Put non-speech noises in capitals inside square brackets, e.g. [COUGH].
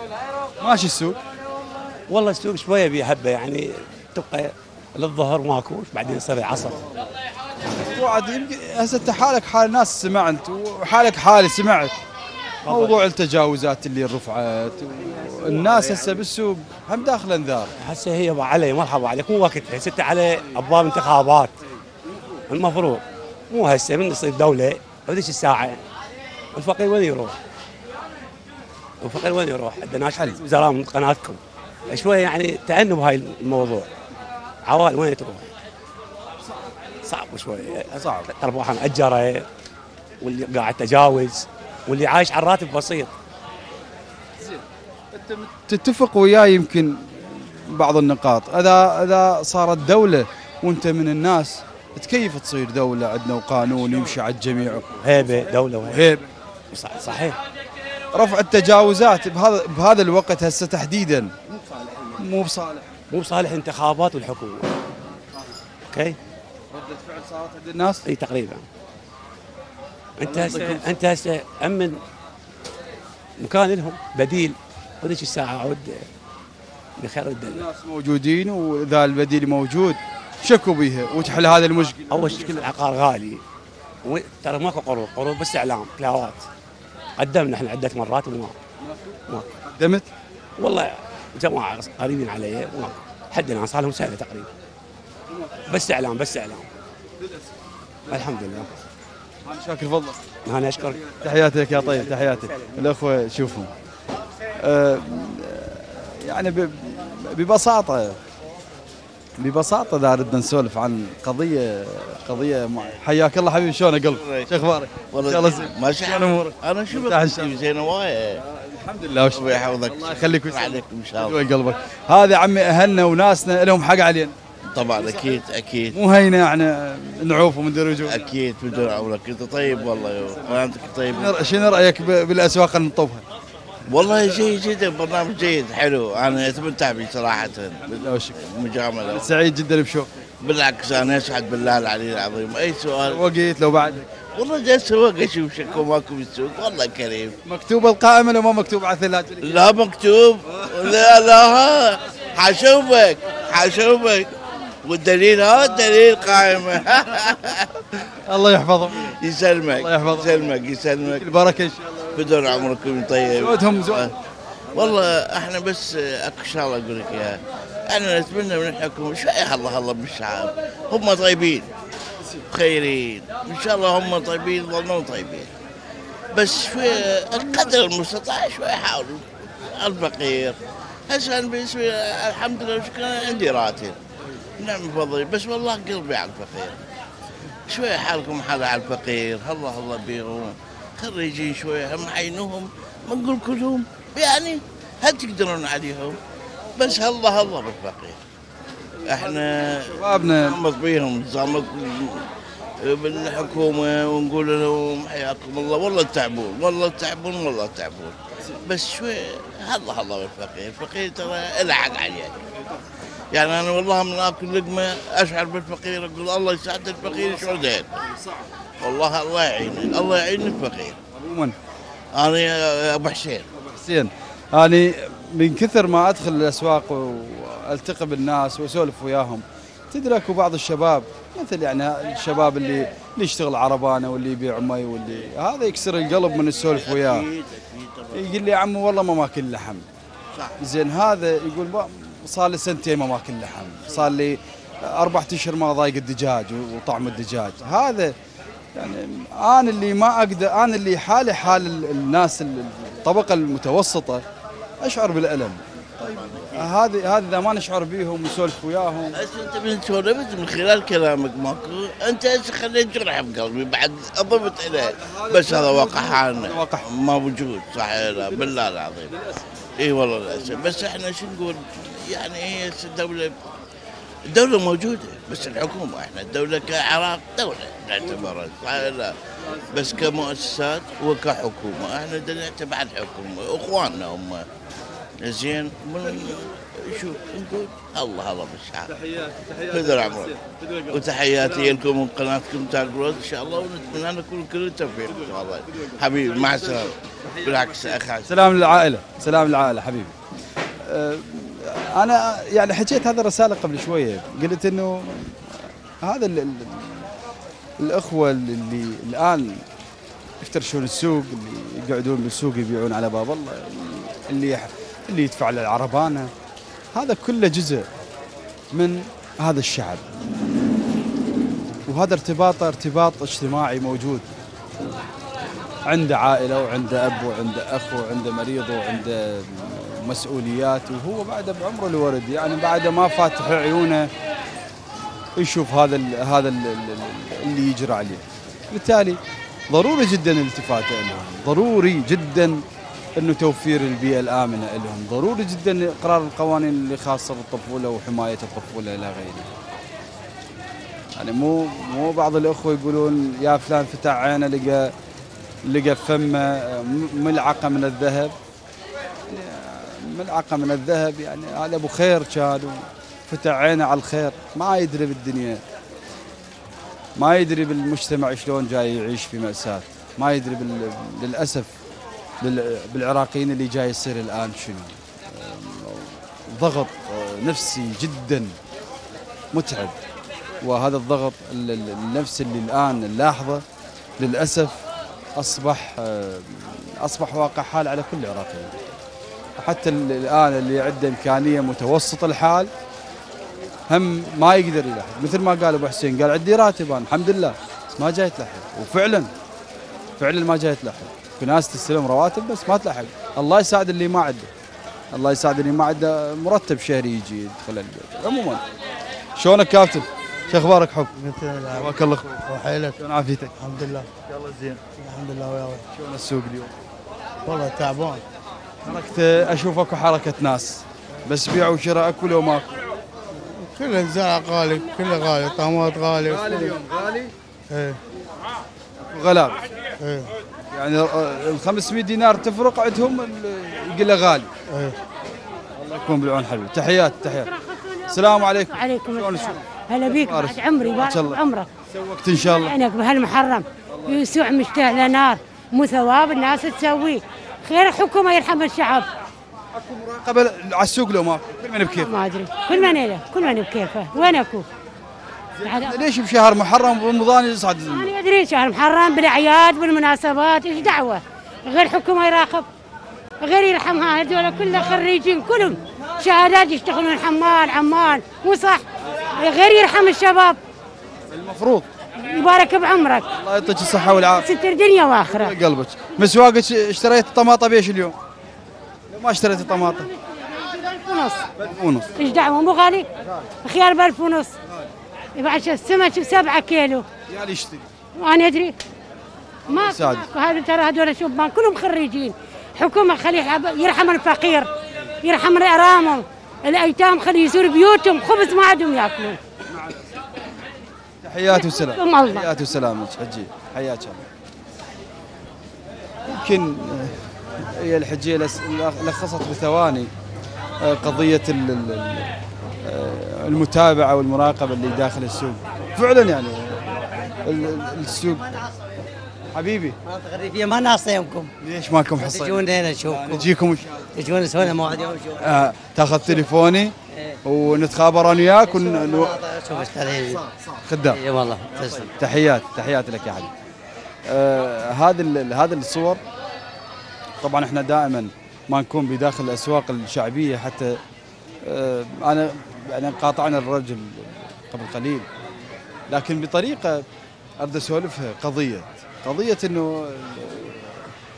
ماشي السوق. والله السوق شوية بيهبه يعني تبقى للظهر ماكو بعدين يصير العصر وعد يمكن هسه أنت حالك حال ناس سمعت وحالك حالي سمعت. موضوع التجاوزات اللي رفعت الناس هسه بالسوق هم داخل انذار. هسه هي علي مرحبا عليك. مو وقتها ست على ابواب انتخابات. المفروض مو هسه من يصير دولة بذيك الساعة الفقير وين يروح؟ الفقير وين يروح؟ عندنا ناس وزراء من قناتكم. شوية يعني تأنوا بهاي الموضوع. عوال وين تروح؟ صعب شوية صعب. ارباحها مأجره واللي قاعد تجاوز واللي عايش على راتب بسيط. تتفق وياي يمكن بعض النقاط. اذا إذا صارت دولة وأنت من الناس تكيف تصير دولة عندنا وقانون يمشي على الجميع؟ هيبة دولة وهيبة. وهيب صح- صحيح. رفع التجاوزات بهذا بهذا الوقت هسه تحديدا. مو بصالح. مو بصالح الانتخابات والحكومة. أوكي؟ ردة فعل صارت عند الناس؟ إي تقريبا. أنت هسه. أنت هسه أمن مكان لهم بديل. وديك الساعة عود بخير الدنيا الناس موجودين وإذا البديل موجود شكوا بيها وتحل هذا المشكلة أول شيء كل العقار غالي. ترى ماكو قروض. قروض بس إعلام كلاوات. قدمنا إحنا عدة مرات وما ماكو قدمت؟ والله جماعة قريبين علي ماكو حد الآن صار لهم سنه تقريبا. بس إعلام بس إعلام. الحمد لله. أنا شاكر فضلك أنا أشكرك. تحياتي لك يا طيب تحياتي الأخوة شوفهم. يعني ب- ببساطة ببساطة إذا ردنا نسولف عن قضية قضية حياك الله حبيبي شلونك قلب شو أخبارك؟ ان شاء الله زين. ماشي. شلون أمورك؟ أنا شو زين وايد. الحمد لله وش الله يحفظك. الله يخليك ويسلمك ان شاء الله قلبك. هذا عمي أهلنا وناسنا لهم حق علينا. طبعا أكيد أكيد. مو هينة يعني نعوفهم وندير وجوه أكيد بدون عمرك. أنت طيب والله. وأنت طيب. شنو رأيك بالأسواق المطوفة؟ والله جيد جدا برنامج جيد حلو. أنا اتمتع به صراحة. مجاملة. سعيد جدا بشوف بالعكس أنا اسعد بالله العلي العظيم. أي سؤال؟ وقيت لو بعد. والله جالس اسوق أشوف شكو ماكو بالسوق. والله كريم. مكتوب القائمة لو ما مكتوب على الثلاجة. لا مكتوب. لا لا. ها حشوفك حشوفك. والدليل ها الدليل قائمة. [LAUGHS] الله يحفظهم يسلمك الله يحفظك. يسلمك يسلمك. البركه إن شاء الله. بدون عمركم طيب. زودهم زود. والله إحنا بس اكو شغلة أقول لك إياها. إحنا نتمنى من الحكومة شوية الله الله بالشعب هم طيبين خيرين. إن شاء الله هم طيبين يظلون طيبين. بس شوية القدر المستطاع شوية حاولوا. الفقير. هسه بالنسبة لي الحمد لله شكرا عندي راتب. نعم بفضل بس والله قلبي على الفقير. شوية حالكم حال على الفقير. الله الله بيهم خريجين شوية هم عينهم ما نقول كلهم يعني هل تقدرون عليهم؟ بس الله الله بالفقير. إحنا شبابنا. نتعمق بيهم نتعمق بالحكومة ونقول لهم حياكم الله. والله تعبون والله تعبون والله تعبون. بس شوي الله الله بالفقير. الفقير ترى له حق عليه. يعني أنا والله من آكل لقمة أشعر بالفقير أقول الله يساعد الفقير يسعدين والله الله يعينه الله يعين الفقير عموما. أنا أبو حسين. حسين. اني من كثر ما أدخل الأسواق وألتقي بالناس وأسولف وياهم تدري أكو بعض الشباب مثل يعني الشباب اللي اللي يشتغل عربانة واللي يبيع مي واللي هذا يكسر القلب من السولف وياه. يقول لي يا عمي والله ما ماكل لحم. صح. زين هذا يقول صار لي سنتين ما ماكل لحم. صار لي أربعة أشهر ما ضايق الدجاج وطعم الدجاج. هذا يعني أنا اللي ما أقدر أنا اللي حالي حال ال- الناس ال- الطبقة المتوسطة أشعر بالألم. طيب هذه هذه إذا ما نشعر بيهم ونسولف وياهم. أنت من سولفت من خلال كلامك ماكو. أنت خليت جرح بقلبي بعد اضفت اليه بس هذا واقع حالنا واقع. ما وجود صح لا بالله العظيم. إي والله للأسف. بس إحنا شو نقول؟ يعني هي الدولة الدولة موجودة بس الحكومة إحنا الدولة كعراق دولة. نعتبرها صح لا. بس كمؤسسات وكحكومة. إحنا بدنا نعتبر على الحكومة. اخواننا هم. زين؟ من شوف نقول الله الله بالشعب بدر عمرك وتحياتي لكم من قناتكم تاع جروز إن شاء الله ونتمنى لكم كل التوفيق. ان شاء الله حبيبي مع السلامة. بالعكس اخ سلام للعائلة. سلام للعائلة حبيبي. أه، أنا يعني حكيت هذا الرسالة قبل شوية. قلت إنه هذا ال ال الأخوة اللي الآن يفترشون السوق اللي يقعدون بالسوق يبيعون على باب الله اللي اللي يدفع للعربانة. هذا كله جزء من هذا الشعب. وهذا ارتباطه ارتباط اجتماعي موجود عنده عائلة وعنده أب وعنده أخ وعنده مريض وعنده مسؤوليات. وهو بعده بعمره الورد يعني بعده ما فاتح عيونه يشوف هذا ال هذا ال اللي يجرى عليه. بالتالي ضروري جدا الالتفات لهم ضروري جدا إنه توفير البيئة الآمنة لهم ضروري جدا إقرار القوانين اللي خاصة بالطفولة وحماية الطفولة إلى غيره. يعني مو مو بعض الأخوة يقولون يا فلان فتح عينه لقى لقى فمه ملعقة من الذهب. يعني ملعقة من الذهب يعني هذا أبو خير كان فتح عينه على الخير. ما يدري بالدنيا. ما يدري بالمجتمع شلون جاي يعيش في مأساة. ما يدري بال... للأسف بال... بالعراقيين اللي جاي يصير الآن شنو؟ ضغط أه، نفسي جدا. متعب. وهذا الضغط ال- ال- النفسي اللي الآن نلاحظه للأسف أصبح أه، أصبح واقع حال على كل العراقيين. حتى ال- الآن اللي عنده إمكانية متوسط الحال هم ما يقدر يلحق. مثل ما قال أبو حسين قال عندي راتب أنا الحمد لله بس ما جاي تلحق وفعلا فعلا ما جاي تلحق في ناس تستلم رواتب بس ما تلحق. الله يساعد اللي ما عنده. الله يساعد اللي ما عنده مرتب شهري يجي يدخل البيت. عموما. شلونك كابتن؟ شو أخبارك حب؟ مثل حياك الله أخوي وحيلك. شلون عافيتك؟ الحمد لله يلا زين. الحمد لله وياك شلون السوق اليوم؟ والله تعبان. تركت أشوف اكو حركه ناس. بس بيع وشراء اكو لو ماكو. كل الزرع غالي كله غالي طماط غالي غالي اليوم غالي؟ إيه. غلاء إيه. يعني ال 500 دينار تفرق عندهم ال- يقول له غالي. إيه. الله يكون بالعون حبيبي تحيات تحيات. السلام عليكم. عليكم شلون السلام؟ هلا بيك. بعد عمري ما بارك شاء الله. بعمرك سوقت إن شاء الله. عينك بهالمحرم. يسوع مشتهى نار مو ثواب الناس تسويه. خير حكومة يرحم الشعب. قبل على السوق لو ماكو. كل من بكيف؟ ما أدري. كل من له كل من بكيفه. وين أكو؟ ليش بشهر محرم ورمضان يصعد؟ أنا أدري شهر محرم بالأعياد بالمناسبات. إيش دعوة؟ غير حكومة يراقب. غير يرحمها. هذول كلها خريجين كلهم. شهادات يشتغلون. حمال عمال. مو صح؟ غير يرحم الشباب. المفروض. يبارك بعمرك. الله يعطيك الصحة والعافية. ستر دنيا وآخرة. قلبك. مسواقك اشتريت طماطه بيش اليوم؟ ما اشتريت طماطه ونص. بألف ونص. إيش دعوة مو غالي؟ خيار بألف ونص. بعد السمك بسبعة كيلو. يا يشتري وأنا أدري. ما. هذا ترى هذول شبان كلهم خريجين. حكومة خلي يلعب- يرحم الفقير يرحم الارامل الأيتام خلي يزور بيوتهم خبز ما عندهم يأكلون. تحيات وسلام. يحفظكم الله. تحيات وسلام حجي. حياك الله. يمكن هي الحجية لخصت بثواني آه، قضية آه، المتابعة والمراقبة اللي داخل السوق. فعلا يعني ال- ال- السوق. حبيبي. المنطقة الريفية ما ناصه يومكم. ليش ماكم حصة؟ تجون هنا نشوفكم. نجيكم تجون نسوي موعد يوم آه، تاخذ تليفوني ونتخابر أنا وياك شوف خدام. اي والله تحيات تحيات لك يا حبيبي. آه هذه هذه الصور طبعا إحنا دائما ما نكون بداخل الأسواق الشعبية حتى آه أنا يعني قاطعنا الرجل قبل قليل لكن بطريقة أريد أسولفها قضية قضية إنه